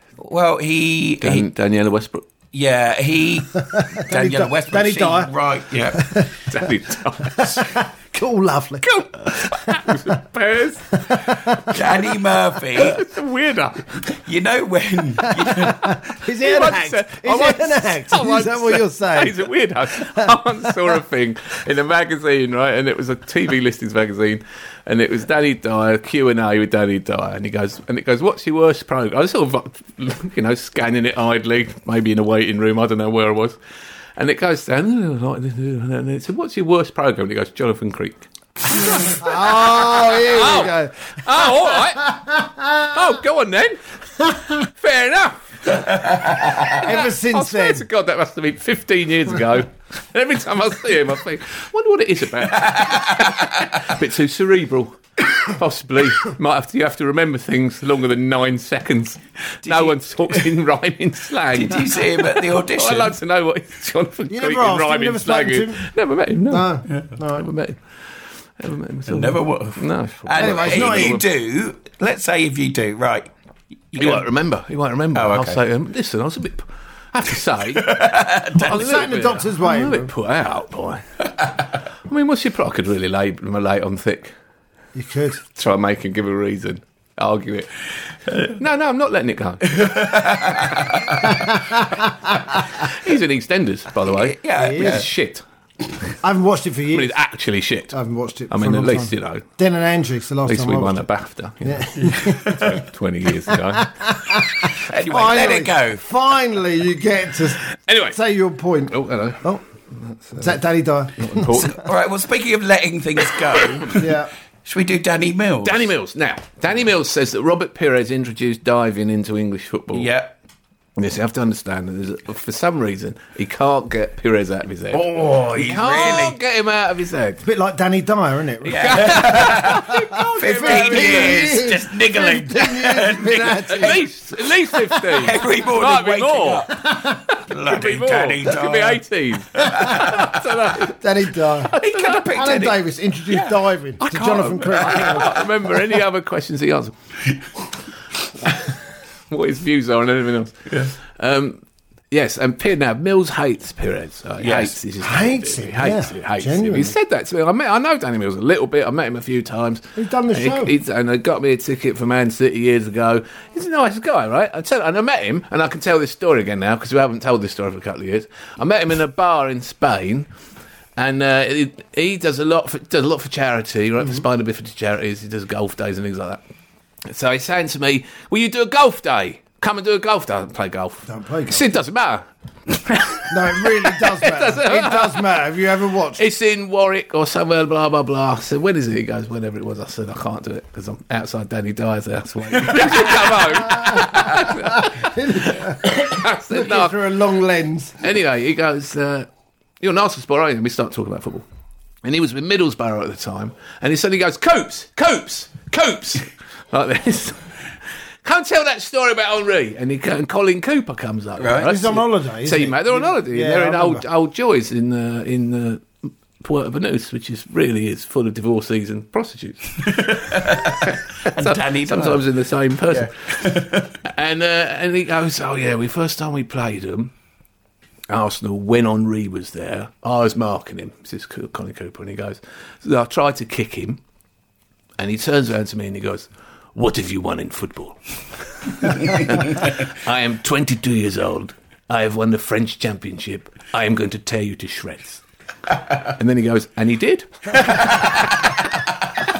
Well, he, he Dan- Daniela Westbrook. yeah, he Daniel Di- Westbrook. Danny she- Dyer. right? Yeah, Danny Thomas. Cool, lovely. Bears. Danny Murphy. It's weirder. You know when? Is it an once act? said- Is I it an once- act? I once Is that what you're said- saying? He's a weirdo. I once saw a thing in a magazine, right, and it was a TV listings magazine, and it was Danny Dyer Q and A with Danny Dyer, and he goes, and it goes, what's your worst program? I was sort of, you know, scanning it idly, maybe in a waiting room, I don't know where I was, and it goes down, like this, and it said, what's your worst program? And he goes, Jonathan Creek. Oh, here we go. Oh, all right. Oh, go on then. Fair enough. Ever I since swear to then, God, that must have been 15 years ago. And every time I see him, I think, I wonder what it is about. a bit too cerebral. Possibly. Might have to, you have to remember things longer than nine seconds. no you- one talks in rhyming slang. Did you see him at the audition? I'd like to know what Jonathan You Creek never in asked him, rhyming never spoken slang to is. him? Never met him, no. No, Never met him. Never met him at all. Never would have. No. And Anyway, it's if not you even- do, let's say if you do, right? You He go- won't remember. He won't remember. Oh, I'll okay. say to him, listen, I was a bit. I have to say, I was a sat in the bit- doctor's I waiting was a bit room. put out, boy. I mean, what's your pro? I could really lay, relate on thick. you could. Try and make him give a reason. Argue it. No, no, I'm not letting it go. He's in EastEnders, by the way. Yeah, Which yeah. Oh, is shit. I haven't watched it for I mean, years. it's actually shit. I haven't watched it. I for mean, a at long least, time. you know, at Den and Andrews, the last least time we I won watched a it. BAFTA you know, 20 years ago. Anyway, Finally, let it go. Finally, you get to Anyway. say your point. Oh, hello. Oh, is that Danny Dyer? Important. All right. Well, speaking of letting things go, yeah. should we do Danny Mills? Danny Mills. Now, Danny Mills says that Robert Pires introduced diving into English football. Yeah. Yes, you have to understand that there's a, for some reason he can't get Pires out of his head. Oh, he can't really. get him out of his head. bit like Danny Dyer, isn't it? Fifteen years, just niggling. Been at At it. least, at least fifteen. Every morning Might be waking more. up. Could be Bloody more. Danny Could be Dyer. eighteen. I don't know. Danny Dyer. He could have picked Alan any. Davis introduced diving to can't Jonathan Creek. I can't remember any other questions he asked. what his views are on anything else. Yes. Um, yes, and P- now Mills hates Pires. Uh, he Yes. hates, he just Hates He him, hates yeah, it. Hates him. He genuinely. said that to me. I, met, I know Danny Mills a little bit. I met him a few times. He's done the and he- show. he's- and he got me a ticket for Man City years ago. He's a nice guy, right? I tell, and I met him, and I can tell this story again now because we haven't told this story for a couple of years. I met him in a bar in Spain. And uh, he, Mm-hmm. he does a lot for does a lot for charity, right? For Spider Bifford charities, he does golf days and things like that. So he's saying to me, Will you do a golf day? Come and do a golf day. I don't play golf. Don't play golf. He said, Doesn't matter. No, it really does matter. doesn't it matter. does matter. Have you ever watched? It's in Warwick or somewhere, blah, blah, blah. I said, When is it? He goes, Whenever it was. I said, I can't do it because I'm outside Danny Dyer's house waiting. for him to come home. I said, Looking No, through a long lens. Anyway, he goes, uh, You're an Arsenal supporter, aren't you? And we start talking about football. And he was with Middlesbrough at the time. And he suddenly goes, Coops, Coops, Coops. like this. Come tell that story about Henri. And, he, co- and Colin Cooper comes up. Right. He's on holiday, So isn't you he? mate, they're on holiday. Yeah, they're in I old, remember. old Joy's in, uh, in uh, Puerto Banús, which is really is full of divorcees and prostitutes. And Danny Dyer. sometimes in the same person. and uh, and he goes, "Oh yeah, we first time we played them, Arsenal when Henri was there, I was marking him. This is Co- Connie Cooper, and he goes, so I tried to kick him, and he turns around to me and he goes." What have you won in football? I am 22 years old. I have won the French championship. I am going to tear you to shreds. and then he goes, and he did.